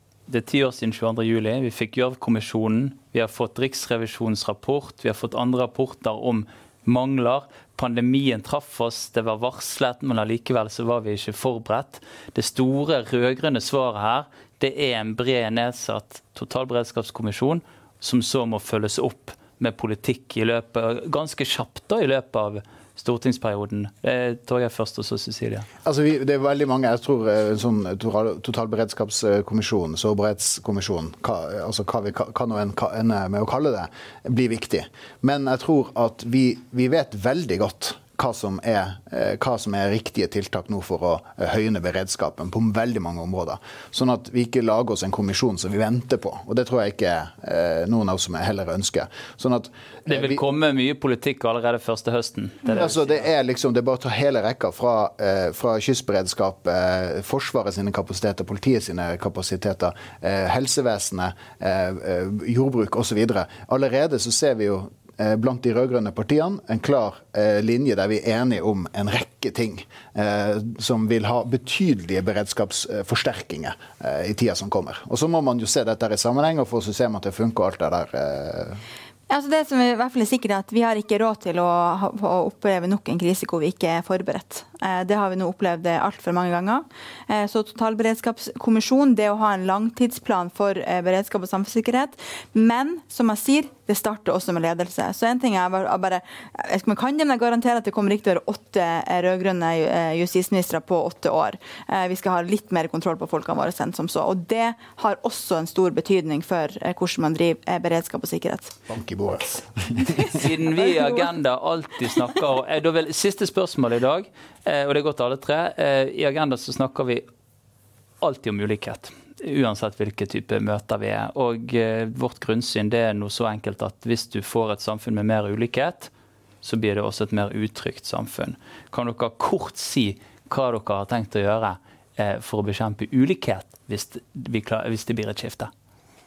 det er ti år siden 22.07. Vi fikk Gjørv-kommisjonen. Vi har fått Riksrevisjonens rapport. Vi har fått andre rapporter om mangler. Pandemien traff oss, det var varslet, men allikevel så var vi ikke forberedt. Det store rød-grønne svaret her det er en bred nedsatt totalberedskapskommisjon som så må følges opp med politikk i løpet, ganske kjapt da, i løpet av stortingsperioden. Det tror jeg først, og så Cecilie. Altså, det er veldig mange, jeg tror eh, en sånn totalberedskapskommisjon, sårbarhetskommisjon, hva, altså hva vi kan ende med å kalle det, blir viktig. Men jeg tror at vi, vi vet veldig godt hva som, er, eh, hva som er riktige tiltak nå for å eh, høyne beredskapen på veldig mange områder. Sånn at vi ikke lager oss en kommisjon som vi venter på. Og det tror jeg ikke eh, noen av oss heller ønsker. Sånn at, det vil vi, komme mye politikk allerede første høsten? Det, det, altså, det er liksom, det er bare å ta hele rekka fra, fra kystberedskap, Forsvaret sine kapasiteter, politiet sine kapasiteter, helsevesenet, jordbruk osv. Allerede så ser vi jo Eh, blant de rød-grønne partiene en klar eh, linje der vi er enige om en rekke ting eh, som vil ha betydelige beredskapsforsterkinger i tida som kommer. Og Så må man jo se dette i sammenheng, og ser man om at det funker alt det der. Altså det som i hvert fall er sikkert er at Vi har ikke råd til å, å oppleve nok en krise hvor vi ikke er forberedt. Eh, det har vi nå opplevd altfor mange ganger. Eh, så Totalberedskapskommisjonen, det å ha en langtidsplan for eh, beredskap og samfunnssikkerhet. Men som jeg sier, det starter også med ledelse. Så en ting er bare, Man kan jeg garantere at det kommer ikke til å være åtte rød-grønne justisministre på åtte år. Vi skal ha litt mer kontroll på folkene våre enn som så. Og det har også en stor betydning for hvordan man driver beredskap og sikkerhet. Bank i bordet. Siden vi i Agenda alltid snakker Siste spørsmål i dag. Eh, og det er godt alle tre. Eh, I Agenda så snakker vi alltid om ulikhet. Uansett hvilke type møter vi er. Og eh, vårt grunnsyn det er noe så enkelt at hvis du får et samfunn med mer ulikhet, så blir det også et mer utrygt samfunn. Kan dere kort si hva dere har tenkt å gjøre for å bekjempe ulikhet hvis det blir et skifte?